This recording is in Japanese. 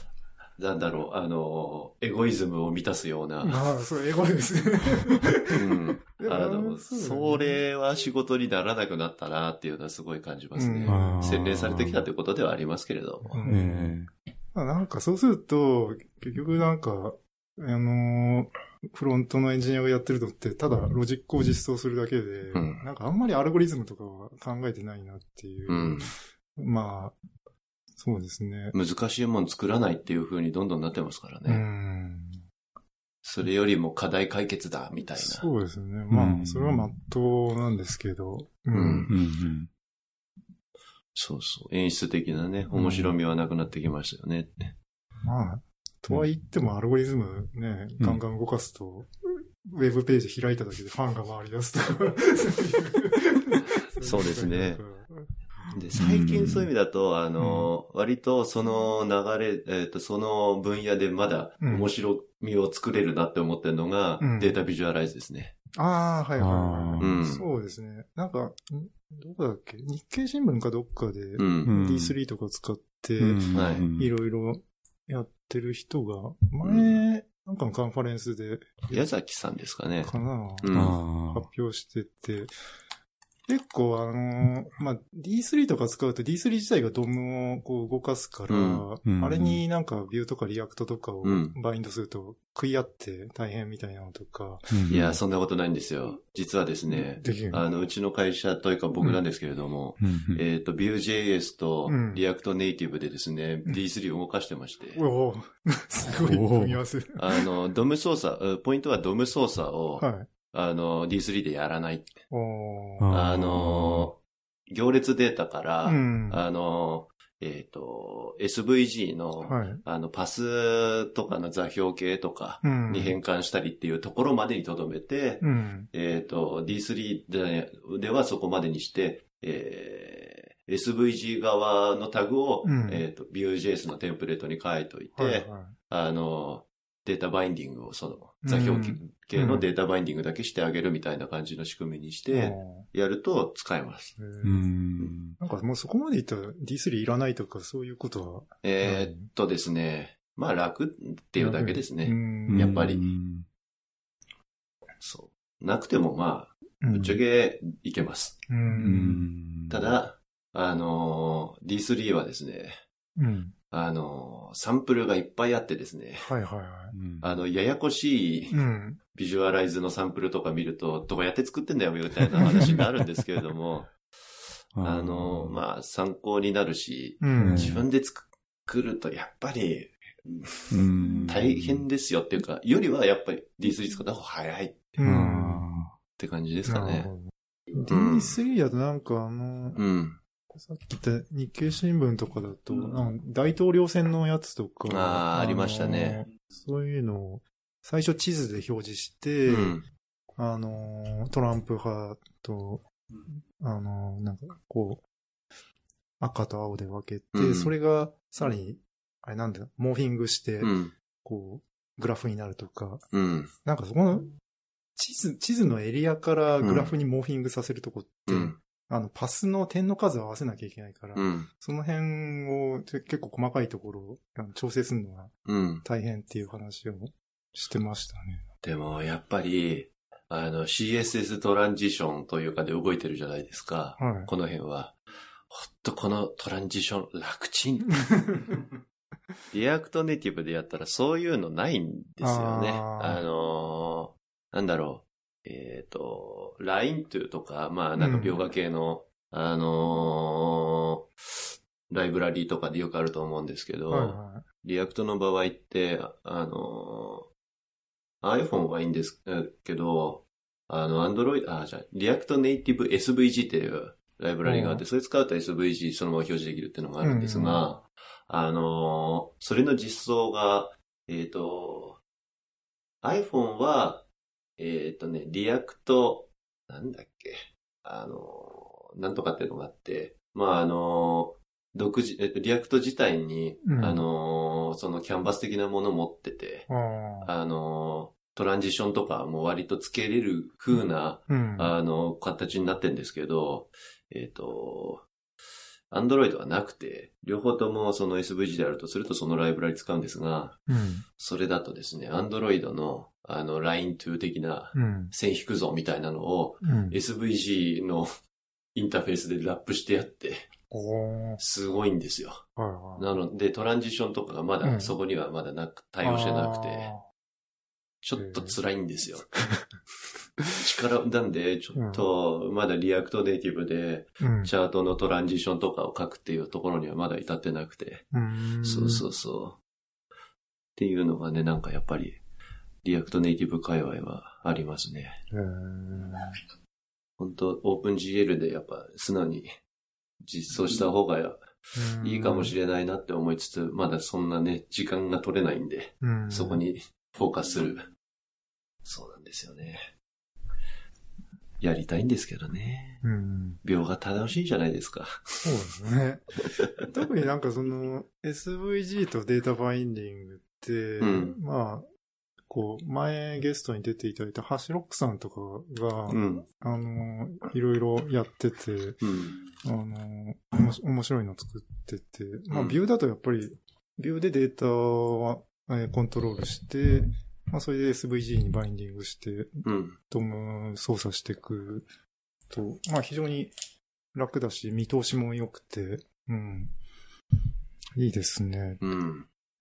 なんだろう、あの、エゴイズムを満たすような、まあ、そう、英語です ね。 うん。あの、それれは仕事にならなくなったなっていうのはすごい感じますね。うんあー洗練されてきたということではありますけれども。うんえまあなんかそうすると、結局なんか、あのーフロントのエンジニアがやってるのって、ただロジックを実装するだけで、んなんかあんまりアルゴリズムとかは考えてないなっていう。うん。まあ、そうですね。難しいもん作らないっていう風にどんどんなってますからね。うん。それよりも課題解決だ、みたいな。そうですね。まうあ、んそれはまっとうなんですけど。ううんえうんそうそう。演出的なね、面白みはなくなってきましたよね。まあ、とは言ってもアルゴリズムね、ガンガン動かすと、ウェブページ開いただけでファンが回り出すとか。 そ うですねうん。で、最近そういう意味だと、あの、割とその流れ、えっ、と、その分野でまだうん面白みを作れるなって思ってるのが、うんデータビジュアライズですね。ああ、はいはいはい、あーうんそうですね。なんか、んどこだっけ日経新聞かどっかでうん。うん D3 とか使って、うんはいいろいろやってる人が、前、なんかのカンファレンスで、矢崎さんですかね。かな、あうん。あ発表してて、結構あのーまあ、D3 とか使うと D3 自体がドムをこう動かすから、うんうんあれになんかビューとかリアクトとかをうんバインドすると食い合って大変みたいなのとか、うんいや、そんなことないんですよ。実はですね、できる。あの、うちの会社というか僕なんですけれども、うんうんえっ、と、Vue.js とうん React Native でですね、うん D3 動かしてまして。おおすごい組み合わせ。あの、ドム操作、うんポイントはドム操作を、はい。あの、D3 でやらない。おーあーあの、行列データから、うん。はあの、えっ、と、SVG の、い。あの、パスとかの座標系とかうん。に変換したりっていうところまでにとどめて、うん。えっ、と、D3 でではそこまでにして、えー SVG 側のタグを、うんえっ、と、Vue.js のテンプレートに書いといて、はいはいあの、データバインディングを、その、座標うん系のデータバインディングだけしてあげるみたいな感じの仕組みにして、おやると使えます。ーへーうんなんかもうそこまでいったら D3 いらないとかそういうことは。えーっとですね、まあ楽っていうだけですうね。んうんやっぱりうんそう。なくてもまあ、うぶっちゃけいけます。う。うんんただ、あのー D3 はですね、うん。あのーサンプルがいっぱいあってですね、はいはいはうんあの、ややこしいい。うん。ビジュアライズのサンプルとか見ると、どうやって作ってんだよ、みたいな話になるんですけれど も、あの、まあ、参考になるし、うん。自自分で作るとやっぱりうん大変ですよっていうか、よりはやっぱり D3 使った方が早いっうん。て感じですかなるね。ほど。D3 だとなんかあの、うん。さっき言った日経新聞とかだと、なんか大統領選のやつとか。あーありましたねあの。そういうのを、最初地図で表示して、うん。あのー、トランプ派と、あのー、なんかこう、赤と青で分けて、うんそれがさらに、あれなんだよ、モーフィングしてう、ん。こう、グラフになるとか、うん。なんかそこの、地図、地図のエリアからグラフにモーフィングさせるとこって、うん。あの、パスの点の数を合わせなきゃいけないから、うん。その辺をて結構細かいところをあの調整するのはうん。大変っていう話をしてましたね。でも、やっぱり、あの、CSS トランジションというかで動いてるじゃないですか。はい。この辺は。ほっとこのトランジション楽ち ん。リアクトネイティブでやったらそういうのないんですよね。ああーのーなんだろう。えっ、と、LINE というとか、まあなんかうん描画系の、あのーライブラリーとかでよくあると思うんですけど、はいはリアクトの場合って、ああのー iPhone はいいんですえーけど、あの、Android、あ、じゃあリアクトネイティブ SVG っていうライブラリがあって、それ使うと SVG そのまま表示できるっていうのがあるんですが、あのーそれの実装が、えっ、と、iPhone は、えっ、とね、リアクト、なんだっけ、あのーなんとかっていうのがあって、まあ、あのー独自、えっと、リアクト自体に、うんあのーそのキャンバス的なもの持ってて、ああ。あのートランジションとかも割とつけれる風な、うん。あの、形になってんですけど、えっ、と、アンドロイドはなくて、両方ともその SVG であるとするとそのライブラリ使うんですが、うん。それだとですね、アンドロイドの、あの、line2 的なうん。線引くぞみたいなのをうん。 SVG のインターフェースでラップしてやって、おーすごいんですよ。はいはい。なので、トランジションとかがまうだ、んそこにはまだなく、対応してなくて、あちょっと辛いんですよ。 力、なんで、ちょっと、まだリアクトネイティブで、ー。うんチャートのトランジションとかを書くっていうところにはまだ至ってなくて。うん。。そうそううそう。っていうのがね、なんかやっぱり、リアクトネイティブ界隈はありますね。へー本当オープン GL でやっぱ素直に実装した方がいいかもしれないなって思いつつ、まだそんなね、時間が取れないんで、れないそこ。にフォーカスする。そうなんですよね。やりたいんですけどね。うんうん。秒が楽しいじゃないですか。そうですね。 特になんかその SVG とデータファインディングって、んまあ、こう、前ゲストに出ていただいたハシロックさんとかが、うん。あの、いろいろやってて、うん。あの、おもし面白いの作ってて、まあ、うんビューだとやっぱり、ビューでデータは、えーコントロールして、まあ、それで SVG にバインディングして、うん。ドム操作していくと、まあ、非常に楽だし、見通しも良くて、うん。いいですね。うん。